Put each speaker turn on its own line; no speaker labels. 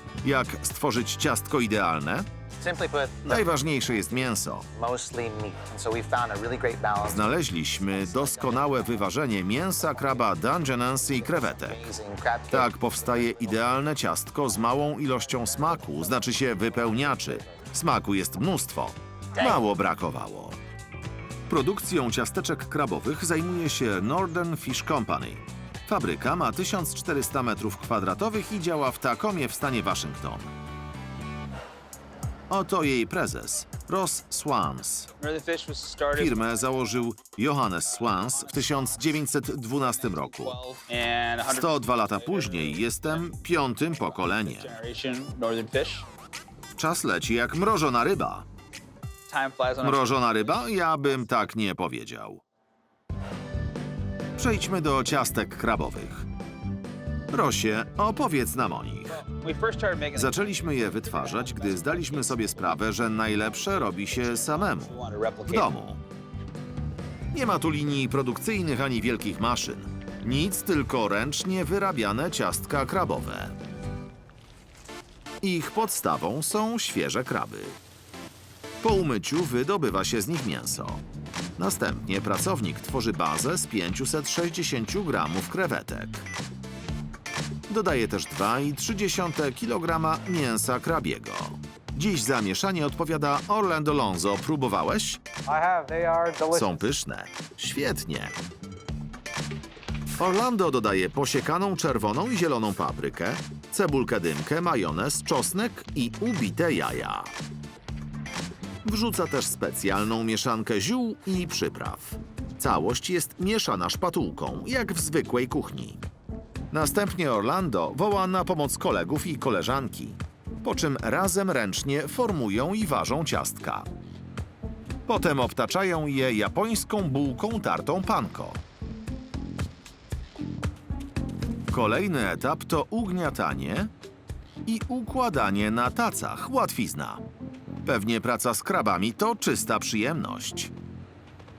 Jak stworzyć ciastko idealne?
Put,
Najważniejsze jest mięso. Znaleźliśmy doskonałe wyważenie mięsa kraba Dungeness i krewetek. Tak powstaje idealne ciastko z małą ilością smaku, znaczy się wypełniaczy. Smaku jest mnóstwo. Mało brakowało. Produkcją ciasteczek krabowych zajmuje się Northern Fish Company. Fabryka ma 1400 m2 i działa w Tacomie w stanie Waszyngton. Oto jej prezes, Ross Swans. Firmę założył Johannes Swans w 1912 roku.
12 and 100
102 lata później jestem piątym pokoleniem. Czas leci jak mrożona ryba. Mrożona ryba? Ja bym tak nie powiedział. Przejdźmy do ciastek krabowych. Rosie, opowiedz nam o nich. Zaczęliśmy je wytwarzać, gdy zdaliśmy sobie sprawę, że najlepsze robi się samemu, w domu. Nie ma tu linii produkcyjnych ani wielkich maszyn. Nic, tylko ręcznie wyrabiane ciastka krabowe. Ich podstawą są świeże kraby. Po umyciu wydobywa się z nich mięso. Następnie pracownik tworzy bazę z 560 gramów krewetek. Dodaje też 2,3 kg mięsa krabiego. Dziś za mieszanie odpowiada Orlando Lonzo. Próbowałeś? Są pyszne. Świetnie. Orlando dodaje posiekaną czerwoną i zieloną paprykę, cebulkę dymkę, majonez, czosnek i ubite jaja. Wrzuca też specjalną mieszankę ziół i przypraw. Całość jest mieszana szpatułką, jak w zwykłej kuchni. Następnie Orlando woła na pomoc kolegów i koleżanki, po czym razem ręcznie formują i ważą ciastka. Potem obtaczają je japońską bułką tartą panko. Kolejny etap to ugniatanie i układanie na tacach. Łatwizna. Pewnie praca z krabami to czysta przyjemność.